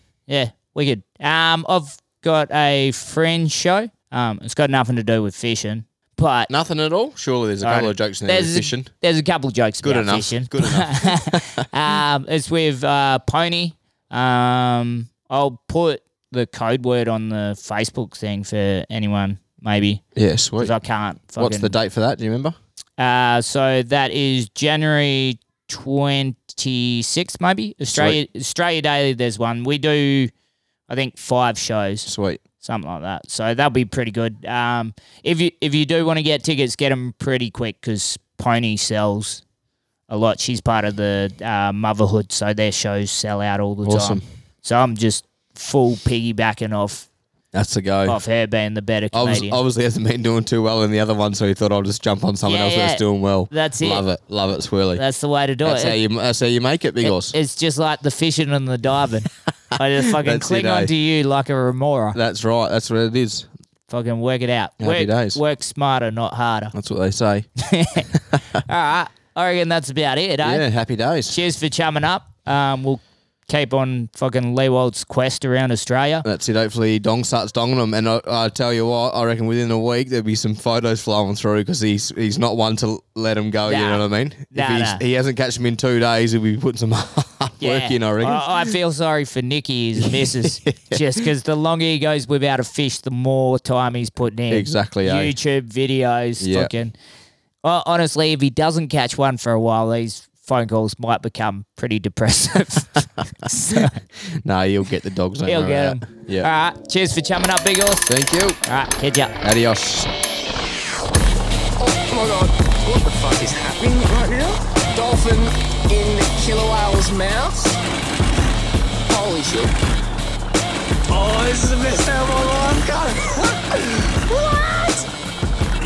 Yeah, wicked. Um, I've got a friend show. Um, it's got nothing to do with fishing, but Nothing at all. Surely there's a couple Alright. of jokes in there. with There's- Fishing. there's a couple of jokes Good about enough. fishing. Good enough. um, it's with uh, Pony. Um, I'll put the code word on the Facebook thing for anyone, maybe Yeah, sweet. because I can't. Fucking, What's the date for that? Do you remember? Uh, so that is January 26th, maybe Australia Australia Day. There's one we do, I think five shows, Sweet. something like that. So that'll be pretty good. Um, if you if you do want to get tickets, get them pretty quick because Pony sells a lot. She's part of the uh, Motherhood, so their shows sell out all the Awesome. time. So I'm just full piggybacking off That's the go. off her being the better Obviously, comedian. obviously hasn't been doing too well in the other one, so he thought I'll just jump on someone Yeah, else yeah. that's doing well. That's it. Love it, love it, Swirly. That's the way to do That's it. how you. That's how you make it, big horse. It's just like the fishing and the diving. I just fucking That's it, cling eh? onto you like a remora. That's right. That's what it is. Fucking work it out. Happy Work, days. work smarter, not harder. That's what they say. All right. I reckon that's about it, eh? Yeah, happy days. Cheers for chumming up. Um, we'll keep on fucking Leewald's quest around Australia. That's it. Hopefully, Dong starts donging them, and I, I tell you what, I reckon within a week there'll be some photos flowing through because he's he's not one to let him go. You Nah. know what I mean? Nah, if he's, nah. he hasn't catched him in two days, he'll be putting some hard work in. I reckon. I, I feel sorry for Nicky, his missus, just because the longer he goes without a fish, the more time he's putting in. Exactly, eh? YouTube videos, Yeah. fucking. Well, honestly, if he doesn't catch one for a while, these phone calls might become pretty depressive. so no, he'll get the dogs. don't he'll worry get about them. it. Yeah. All right. Cheers for chumming up, Big Horse. Thank you. All right. Head up. Adios. Oh my god, what the fuck is happening right now? Dolphin in the killer whale's mouth? Holy shit. Oh, this is the best day of my life, guys. what?